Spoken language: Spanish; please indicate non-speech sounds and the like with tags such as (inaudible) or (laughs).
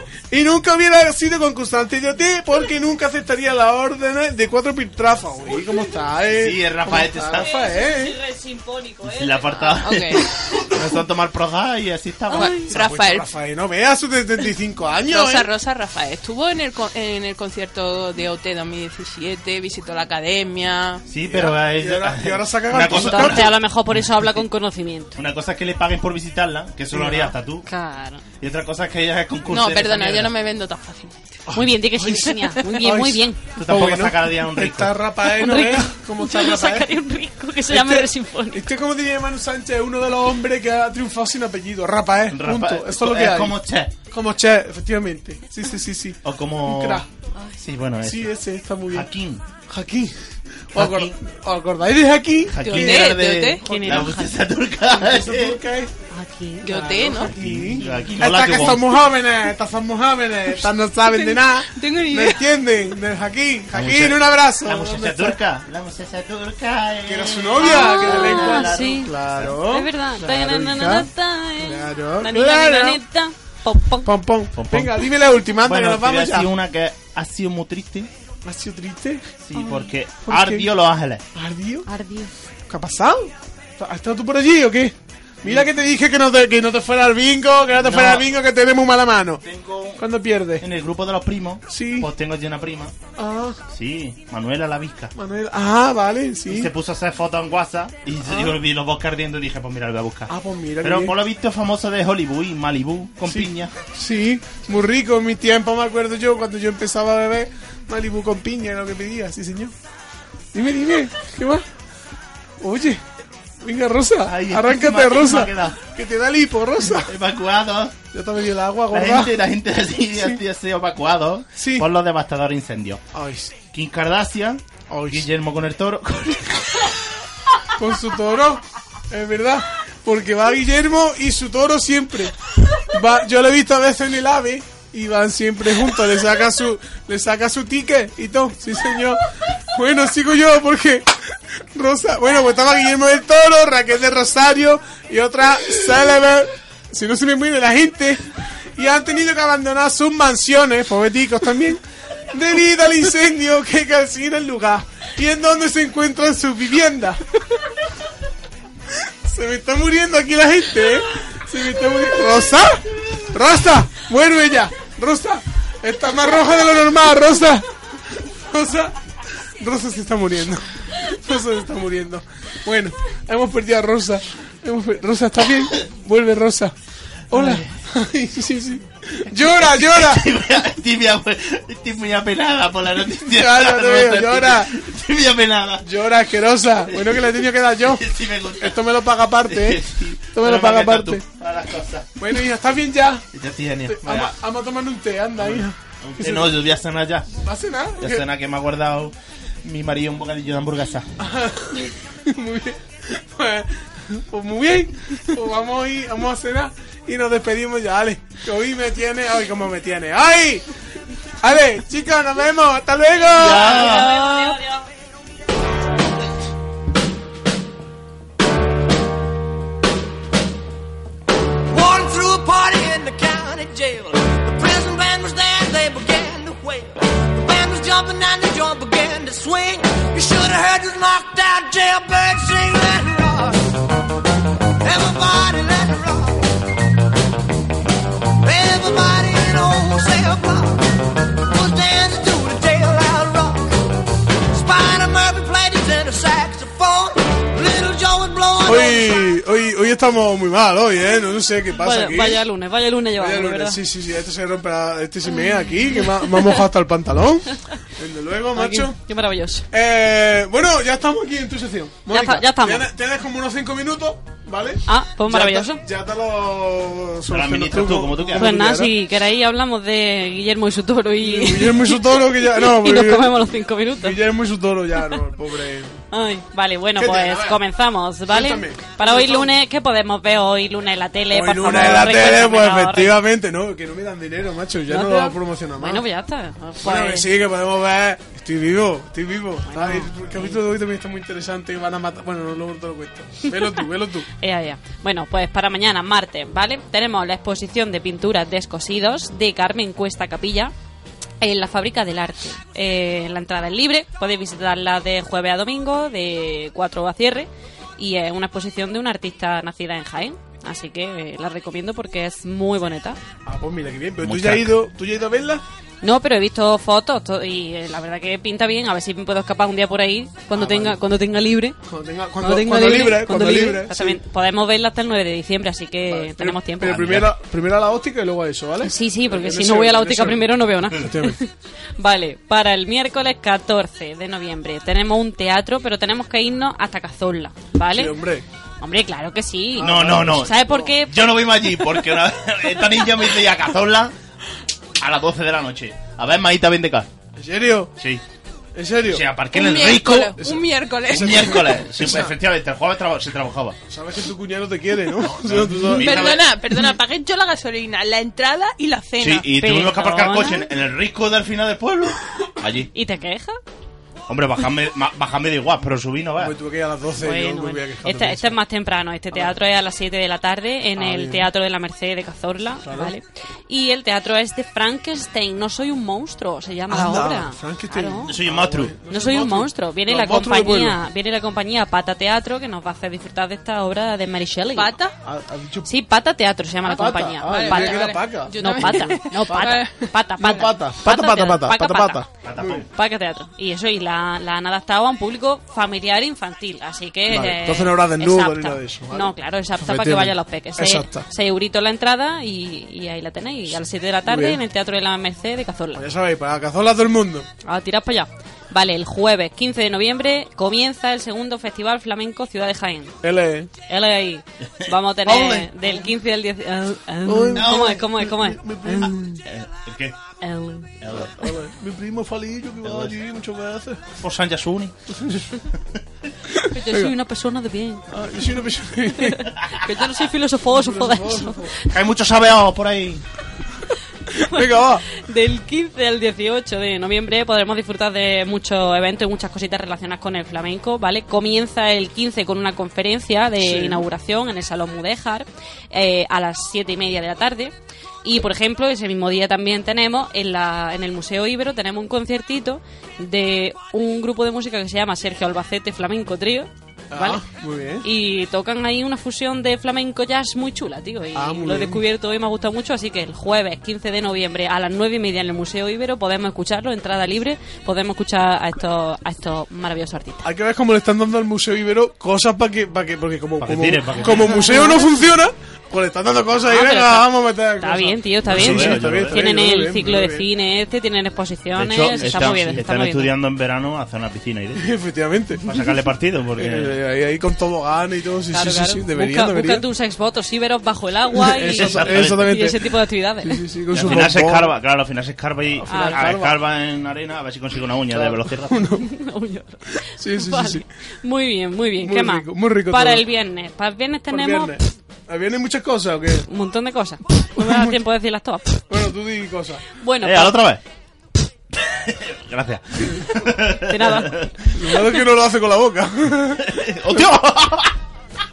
Y nunca hubiera sido concursante de OT porque nunca aceptaría las órdenes de cuatro piltrafas. Uy, ¿cómo está? Eh? Sí, es Rafael, ¿Cómo está, te está- Rafael, eh? La apartada. ok. (laughs) Empezó a tomar proja y así estaba. Ay, Se ha puesto Rafael. Pues, Rafael, no veas sus 75 años. Rosa, eh. Rosa, Rafael. Estuvo en el, con- en el concierto de OT 2017, visitó la academia. Sí, pero es- y ahora- y ahora saca una, Gatos. cosa, Entonces, a lo mejor por eso habla con conocimiento. una cosa es que le paguen por visitarla, que eso lo haría hasta tú. Claro. Y otra cosa es que ella es concurso. No, perdona, yo no me vendo tan fácilmente. Muy bien, di que sí, Sonia. Muy bien, Ay, muy sí. bien. Tú tampoco Bueno, sacarías un rico. Está Rafael, ¿no rico. ves? ¿Cómo está Yo Rafael? sacaría un rico que se llame Este- Resinfónico. Este, como diría Manu Sánchez, es uno de los hombres que ha triunfado sin apellido. Rapael, Rafa- punto. Esto es lo que hay. como Che. Como Che, efectivamente. Sí, sí, sí, sí. O como. Un crack. Sí, bueno, es. Sí, ese está muy bien. Joaquín. Jaquín. ¿Os, acor- Jaquín. os acordáis de Jaquín? Joaquín Teoté, era de- Teoté. ¿Quién La era princesa turca. Jaquín. Yo te, ¿no? Jaquín. Joaquín, hola, Estas qué que bon- somos jóvenes, estas somos jóvenes, estas no saben de nada. Tengo ni No idea. entienden, del Jaquín. La Jaquín, mucha- un abrazo. La muchacha turca. La muchacha turca. eh. Que era su novia, que la lengua. Ah, sí. Claro. Es verdad. Claro, hija. eh. Claro, claro. Claro. Pom, pom. Pom, pom. Venga, dime la última antes Bueno, que nos te voy a vamos ya. decir una que ha sido muy triste. ¿Ha sido triste? Sí, porque ¿por qué? ardió Los Ángeles. ¿Ardido? Ardió. ¿Qué ha pasado? ¿Has estado tú por allí o qué? Mira que te dije que no te, que no te fuera al bingo, que no te No. fuera al bingo, que te muy mala mano. Tengo un- ¿Cuándo pierdes? En el grupo de los primos. Sí. Pues tengo yo una prima. Ah, Sí, Manuela la Vizca. Manuel. Ah, vale, Y sí. se puso a hacer fotos en WhatsApp y yo vi los bosques ardiendo y dije, pues mira, lo voy a buscar. Ah, pues mira. Pero qué por bien. lo visto es famoso de Hollywood y Malibu con Sí. piña. Sí, muy rico en mi tiempo, me acuerdo yo, cuando yo empezaba a beber Malibu con piña, era lo que pedía, sí señor. Dime, dime, ¿qué más? Oye, venga Rosa, Ay, encima- arráncate encima Rosa, ha quedado. que te da lipo, Rosa. Evacuados. Ya te ha venido el agua, La gorda. gente, la gente de Siria ha sido evacuado Oh, Sí. por los devastadores incendios. Ay, sí. Kim Kardashian, Ay, sí. Guillermo con el toro. (laughs) con su toro, es verdad. Porque va Guillermo y su toro siempre. Va, yo lo he visto a veces en el AVE y van siempre juntos. Le saca su, le saca su ticket y todo. Sí, señor. Bueno, sigo yo porque Rosa. Bueno, pues estaba Guillermo del Toro, Raquel de Rosario y otra célebre. Si no se me muere la gente. Y han tenido que abandonar sus mansiones, pobreticos también, debido al incendio que calcina el lugar y en donde se encuentran sus viviendas. Se me está muriendo aquí la gente, ¿eh? Se me está muriendo. ¡Rosa! ¡Rosa! ¡Vuelve ya! ¡Rosa! Está más roja de lo normal, Rosa. Rosa. Rosa se está muriendo. Rosa se está muriendo. Bueno, hemos perdido a Rosa. Hemos per- Rosa, ¿está bien? Vuelve, Rosa. Hola. (laughs) Ay, sí, sí. Llora, llora. (laughs) estoy, muy, ape- estoy muy apenada por la noticia. Claro, te veo, Estoy- llora. Estoy muy apenada. Llora, asquerosa. Bueno, que la he tenido que dar yo. Sí, me gusta. Esto me lo paga aparte, ¿eh? Esto me Menos lo mal paga que estás aparte. tú para las cosas. Bueno, hija, ¿estás bien ya? Ya estoy genial. Vaya. Vamos vamos a tomar un té, anda, hija. Aunque no, yo voy a cenar ya. ¿Va a cenar? Ya cena que me ha guardado mi marido un bocadillo de hamburguesa. (laughs) Muy bien. Pues, pues muy bien. Pues vamos a ir, vamos a cenar y nos despedimos ya, Ale. Que hoy me tiene, ay, cómo me tiene. ¡Ay! Ale, chicos, nos vemos. ¡Hasta luego! Ah. Ah, Warden threw a party in the county jail. The prison band was there, they began to wail. The band was jumping and the joint began to swing. You should have heard this knocked out jailbird sing, let it rock. Everybody, let it rock. Everybody in the whole cell block was dancing to the jail out rock. Spider Murphy played his inner saxophone. Little Joe was blowing on the sax. Hoy, hoy, hoy estamos muy mal, hoy, ¿eh? No, no sé qué pasa Vaya, aquí. vaya lunes, vaya lunes Vaya llevamos, lunes. ¿verdad? Sí, sí, sí, este se rompe, la- este se mea aquí, que me ha, me ha mojado hasta el (laughs) pantalón. Desde luego, Aquí. macho. Qué maravilloso. Eh, bueno, ya estamos aquí en tu sección. Mónica, está- ya estamos. Tienes, tienes como unos 5 minutos, ¿vale? Ah, pues maravilloso. Ya te, ya te lo solucionas administras tú, como tú quieras. Pues nada, quieras. si queréis hablamos de Guillermo y su toro y, (laughs) Guillermo y su toro que ya. No, (laughs) y nos porque- comemos los cinco minutos. Guillermo y su toro ya, no, el (laughs) pobre. Ay, vale, bueno, ¿Qué pues tiene? A ver. comenzamos, ¿vale? Cuéntame. Para hoy Cuéntame. lunes, ¿qué podemos ver hoy lunes en la tele? Hoy por lunes favor, en la tele, pues recuérdanos, efectivamente, no, que no me dan dinero, macho, ya no, recuérdanos. lo va a promocionar más. Bueno, pues ya está. Pues, Bueno, que sí, que podemos ver. Estoy vivo, estoy vivo. Ay, el capítulo de hoy también está muy interesante y van a matar. Bueno, no, luego te lo cuento. Velo tú, velo (laughs) tú. Ea, ea. Bueno, pues para mañana, martes, ¿vale? Tenemos la exposición de pinturas descosidos de Carmen Cuesta Capilla en la Fábrica del Arte. Eh, la entrada es libre, podéis visitarla de jueves a domingo, de 4 a cierre, y es una exposición de una artista nacida en Jaén. Así que eh, la recomiendo porque es muy bonita. Ah, pues mira, que bien. Pero tú Muy ya, has crack. ido, tú ya has ido a verla. No, pero he visto fotos to- y eh, la verdad que pinta bien. A ver si me puedo escapar un día por ahí cuando tenga cuando tenga libre. Cuando tenga, cuando, cuando libre, cuando libre. sí. Exactamente. Podemos verla hasta el 9 de diciembre, así que Vale, pero- Eh, tenemos tiempo. Pero primero, primero a la óptica y luego a eso, ¿vale? Sí, sí, porque En si ese no voy a la orden, en óptica ese primero no veo nada. Efectivamente. (laughs) vale, para el miércoles 14 de noviembre tenemos un teatro, pero tenemos que irnos hasta Cazorla, ¿vale? Sí, hombre. Hombre, claro que sí. No, no, no. ¿Sabes por qué? Yo no voy más allí porque una, esta niña me dice a cazorla a las 12 de la noche. A ver, Maíta, vente acá. ¿En serio? Sí. ¿En serio? O sea, aparqué en Un el rico miércoles. Un miércoles. un miércoles. Sí, Esa- efectivamente, el jueves traba- se trabajaba. Sabes que tu cuñado te quiere, ¿no? (laughs) O sea, tú sabes. Mira, Perdona, perdona, pagué yo la gasolina, la entrada y la Sí, cena. y tuvimos que aparcar Perdona. coche en, en el risco del final del (laughs) pueblo. Allí. ¿Y te quejas? Hombre, bajadme, ma- bajadme de igual, pero subí no va. Hombre, tuve que ir a las 12 yo Bueno, me voy bueno. a quejar Este, de este es eso. más temprano. Este teatro es a las 7 de la tarde en Ah, el bien. Teatro de la Merced de Cazorla. ¿vale? Y el teatro es de Frankenstein. No soy un monstruo, se llama Anda, la obra. Frankenstein. Claro. Soy un monstruo. No soy un monstruo. Viene Los la monstruos del compañía, pueblo. viene la compañía Pata Teatro que nos va a hacer disfrutar de esta obra de Mary Shelley. ¿Pata? Ah, ¿Has dicho Sí, Pata Teatro se llama la Pata. compañía. Ah, yo Pata. creía que era paca. Yo No, pata, también. (laughs) no, pata, Vale. pata, pata. No, pata. Pata, pata, teatro, pata, paca, pata, pata. Patapón. Paca teatro. Y eso, y la, la han adaptado a un público familiar e infantil. Así que. Vale, eh, entonces no habrá es desnudo ni apta. nada de eso, ¿vale? No, claro, es apta para que Efectivamente. vayan los peques. Es 6 apta. euritos la entrada y, y ahí la tenéis. Y a las 7 de la tarde bien. en el Teatro de la Merced Pues de Cazorla. ya sabéis, para cazorla todo el mundo. A tirar para Ah, allá. Vale, el jueves 15 de noviembre comienza el segundo Festival Flamenco Ciudad de Jaén. L. Él ahí. Vamos a Ole. tener del 15 al 10. Ah, ah, ¿Cómo es? ¿Cómo es? ¿Cómo es? Eh, ¿El qué? Ah, ah. El- Ole, Mi primo Falillo que va allí muchas veces. Por San Yasuni. Yo soy una persona de bien. Ah, yo soy una persona. (laughs) Que yo no soy filósofo de eso. Que hay muchos sabeos por ahí. Venga, va. Del 15 al 18 de noviembre podremos disfrutar de muchos eventos y muchas cositas relacionadas con el flamenco, ¿vale? Comienza el 15 con una conferencia de inauguración en el Salón Mudéjar eh, a las 7 y media de la tarde. Y, por ejemplo, ese mismo día también tenemos en, la, en el Museo Ibero tenemos un conciertito de un grupo de música que se llama Sergio Albacete Flamenco Trío, ¿vale? Ah, muy bien. Y tocan ahí una fusión de flamenco jazz muy chula, tío. Y Ah, muy lo he bien. descubierto hoy, me ha gustado mucho. Así que el jueves 15 de noviembre a las 9 y media en el Museo Ibero podemos escucharlo, entrada libre. Podemos escuchar a estos, a estos maravillosos artistas. Hay que ver cómo le están dando al Museo Ibero cosas para que, para que, porque como, Pa' que como, tire, pa' que como museo no funciona, pues le están dando cosas y Ah, pero venga, está- vamos a meter. Está cosas. bien, tío, está Yo bien. lo veo, yo lo veo. tienen Yo lo el veo, ciclo yo de lo veo. cine este, tienen De exposiciones. hecho, está están, muy bien, están está muy bien. estudiando en verano hacer una piscina y de- Efectivamente. para sacarle partido (laughs) porque Eh, ahí, ahí con todo gana y todo, sí, Claro, sí, claro. sí, sí, deberían, busca, deberían. busca tus exvotos íberos bajo (laughs) el agua y, Exactamente. y ese tipo de actividades. Sí, (laughs) sí, sí, Y con al su final se bombón. escarba, claro, al final se escarba y final ah, escarba. escarba en arena a ver si consigo una uña de velocidad. Eh, Sí, sí, Vale. sí, Pues sí. Muy bien, muy bien. Muy ¿Qué más? rico, muy rico Para todo. el viernes. Para el viernes Por tenemos viernes. ¿Ah, ¿Vienen muchas cosas o qué? un montón de cosas. No me da tiempo de decirlas todas. Bueno, tú di cosas. Bueno, eh, a la otra vez. (laughs) (laughs) Gracias. (laughs) de nada. Lo malo es que no lo hace con la boca. (laughs) ¡Hostia!